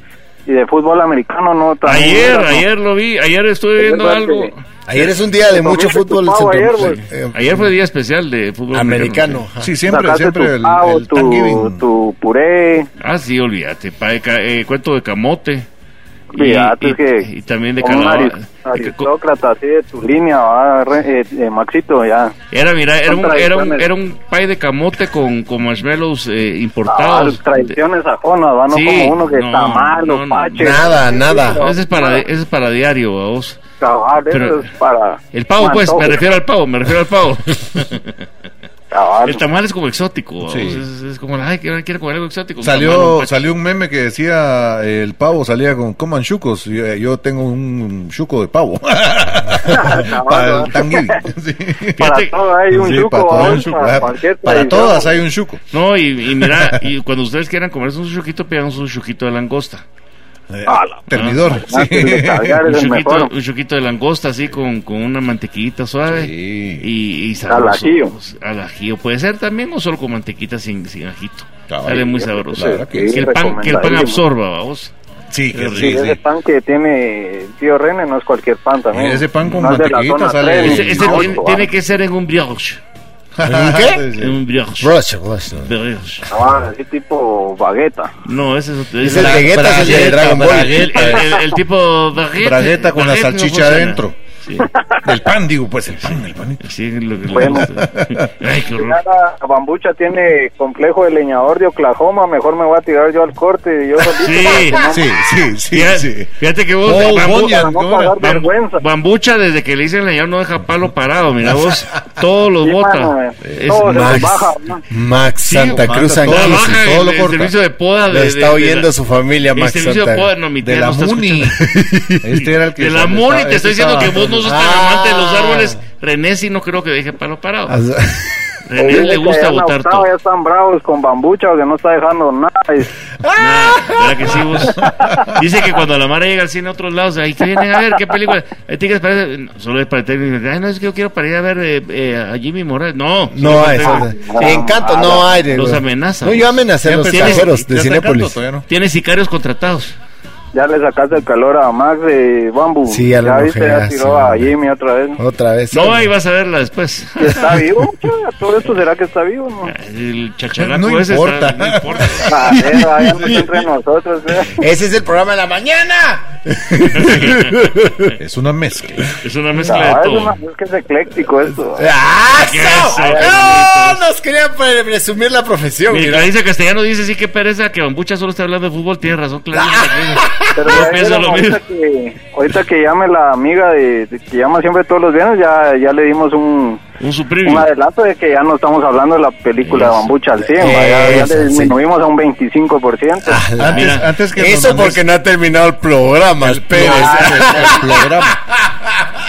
Y de fútbol americano, ¿no? También, Ayer, ¿no? ayer lo vi, ayer estuve viendo verdad algo. Ayer es un día de Domingo mucho tu fútbol pavo centro- ayer, eh, eh, Ayer fue día especial de fútbol americano. ajá. Sí, siempre, Sacaste siempre tu el, pavo, el tu, Thanksgiving. tu puré. Ah, sí, olvídate, pa, de ca- eh, cuento de camote. Y- Fíjate, y, es que. y también de con un calabaza. aris- Aristócrata, así de tu línea, va, re- eh, eh, Maxito, ya. Era, mira, era Son un, era un, tradiciones. era un pie de camote con, con marshmallows eh, Ah, importados. tradiciones sajonas, ¿va? No Sí, como uno que no, está mal, no, los no, paches. Nada, nada. Ese es para, ese es para diario, vos. Cabal, Pero- eso es para. El pavo, pues, antojo, me refiero al pavo, me refiero al pavo. cabal. El tamal es como exótico, vamos, Sí. es, es como, ay, que ahora quiero comer algo exótico. un tamal, un Salió, pues. pacho. salió un meme que decía eh, el pavo salía con coman chucos. Yo, eh, yo tengo un chuco de pavo. para el Thanksgiving. Sí. Para Fíjate- todo hay un Sí, truco, para, todo hay ¿va? un chuco. Para Ah, cualquier para tradición. todas hay un chuco. No, y, y mira, y cuando ustedes quieran comerse un chuquito, pidan un chuquito de langosta. Eh, Ah, la- Termidor. Ah, que le cargar Un es el chuquito, mejor. un chuquito de langosta así con, con una mantequillita suave. Sí. Y, y Al sabroso. ajillo. Al ajillo. Puede ser también o solo con mantequita sin, sin ajito. Cabal. Sale muy La sabroso. verdad que Que el, pan, que el pan recomendadísimo. absorba, vamos. Sí, que Sí, sí, ese sí. pan que tiene el tío René no es cualquier pan también. Ese pan con No es de la mantequillita zona sale- tres, Sí, Este, ni este nada, tiene, ¿va? tiene que ser en un brioche. ¿En En un brioche. Rush, Rush, no. Brioche. Ah, Así tipo bagueta. No, ese es otro. Es ese el es- de Guetta, es el de bragueta, Dragon Ball. el, el- el tipo bragueta. Bragueta con la Bragueta no salchicha funciona. adentro. Sí, El pan, digo, pues el pan, el pan. sí, lo que- Bueno. Ay, qué horror. Nada, Bambucha tiene complejo de leñador de Oklahoma, mejor me voy a tirar yo al corte. Yo solito Sí, para que no- Sí, sí, sí, Fíjate, sí. fíjate que vos, Oh, bambu- Bonian, para no ¿cómo era? pagar vergüenza. Bambucha, desde que le hice el leñador, no deja palo parado. Mira vos, todos los Sí, mano, bota. eh, Es todos los más. Max, baja, ¿no? Max Sí, Santa Max, Cruz San Toda Jesús. baja todo el, lo el corta. servicio de poda. Lo de- de- está de oyendo la- su familia, El Max servicio de Santa. poda, no, mi tía De no la está Muni. escuchando. Este era el que. De la estaba- Muni, te este estoy diciendo que estaba- Ah, vos no sos tan amante de los árboles. René sí no creo que deje palo parado. René Oye, le que gusta allá en la botar octava todo. Ya están bravos con Bambucha que no está dejando nada. Y- Nah, ¿verdad que sí, vos? Dice que cuando la Mara llega al cine a otros lados, ahí que vienen a ver qué película. Hay tickets para eso. No, solo es para el técnico. Ay, no, es que yo quiero para ir a ver eh, eh, a Jimmy Morales. No, solo No hay. para- En Encanto no hay. de- Los amenaza. No, yo amenacé a los Siempre tienes- cajeros de Ya está en canto, Cinépolis. todavía no. Tiene sicarios contratados. Ya le sacaste el calor a Max de Bambu. Sí, ya lo ya viste, ya enojé, tiró sí, a hombre. Jimmy otra vez. ¿no? Otra vez. No, ahí vas a verla después. ¿Está vivo? muchacho? ¿Todo esto será que está vivo? No, El chachalaco No ese importa. está- no importa. Ah, eh, ya no está entre nosotros. eh. Ese es el programa de la mañana. Es una mezcla. Es una No, mezcla de es, una- todo. es que es ecléctico esto. ¡Ah, Qué eso! eso, ¡No! Nos querían pre- presumir la profesión. Mira, mira. Clarisa Castellano dice sí que pereza que Bambucha solo está hablando de fútbol, tiene razón Clarisa. Pero Yo ya pienso vieron, lo ahorita, mismo. que, ahorita que llame la amiga de, de- que llama siempre todos los viernes, ya, ya le dimos un, Un un supremo. adelanto de que ya no estamos hablando de la película de Bambucha al 100. Eso, va, ya, ya sí. le disminuimos a un 25%. Ah, Antes, Mira, antes que nos Eso mandes- porque no ha terminado el programa, el Pero Pérez. ese es el programa.